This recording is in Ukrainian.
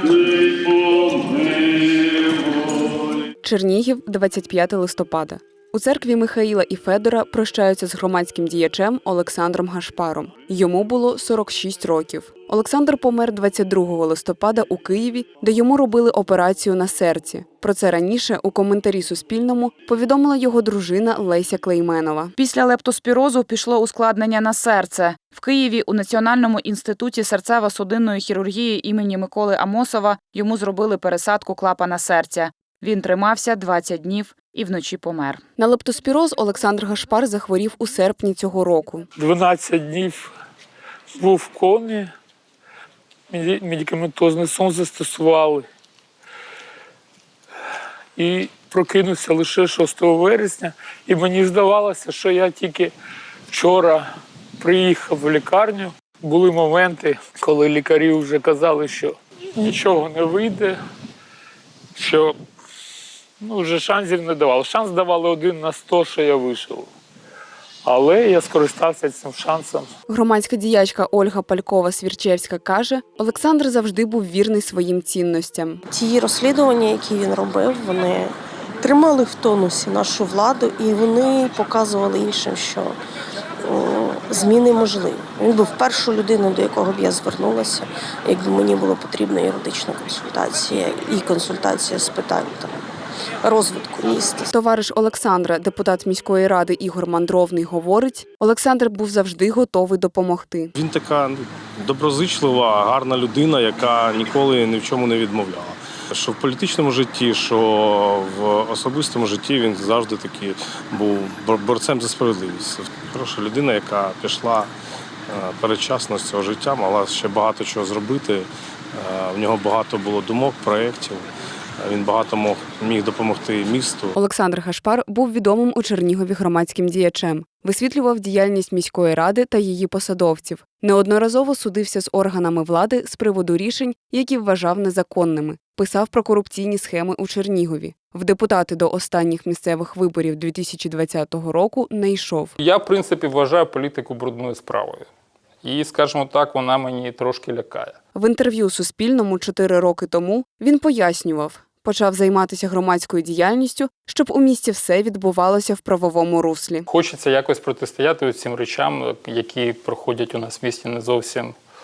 помилуй. Чернігів, 25 листопада. У церкві Михаїла і Федора прощаються з громадським діячем Олександром Гашпаром. Йому було 46 років. Олександр помер 22 листопада у Києві, де йому робили операцію на серці. Про це раніше у коментарі Суспільному повідомила його дружина Леся Клейменова. Після лептоспірозу пішло ускладнення на серце. В Києві у Національному інституті серцево-судинної хірургії імені Миколи Амосова йому зробили пересадку клапана серця. Він тримався 20 днів і вночі помер. На лептоспіроз Олександр Гашпар захворів у серпні цього року. 12 днів був в комі, медикаментозний сон застосували. І прокинувся лише 6 вересня. І мені здавалося, що я тільки вчора приїхав в лікарню. Були моменти, коли лікарі вже казали, що нічого не вийде, що ну, вже шансів не давали. Шанс давали один на 100, що я вийшов. Але я скористався цим шансом. Громадська діячка Ольга Палькова Свірчевська каже, Олександр завжди був вірний своїм цінностям. Ті розслідування, які він робив, вони тримали в тонусі нашу владу, і вони показували іншим, що зміни можливі. Він був першою людиною, до якого б я звернулася, якби мені була потрібна юридична консультація і консультація з питань там, розвитку міста. Товариш Олександра, депутат міської ради Ігор Мандровний, говорить, Олександр був завжди готовий допомогти. Він така доброзичлива, гарна людина, яка ніколи ні в чому не відмовляла. Що в політичному житті, що в особистому житті він завжди таки був борцем за справедливість. Хороша людина, яка пішла е, передчасно з цього життя, мала ще багато чого зробити. Е, В нього багато було думок, проєктів. Він багато мог міг допомогти місту. Олександр Гашпар був відомим у Чернігові громадським діячем, висвітлював діяльність міської ради та її посадовців. Неодноразово судився з органами влади з приводу рішень, які вважав незаконними. Писав про корупційні схеми у Чернігові. В депутати до останніх місцевих виборів 2020 року не йшов. Я, в принципі, вважаю політику брудною справою. І, скажімо так, вона мені трошки лякає. В інтерв'ю Суспільному чотири роки тому він пояснював, почав займатися громадською діяльністю, щоб у місті все відбувалося в правовому руслі. Хочеться якось протистояти цим речам, які проходять у нас в місті не зовсім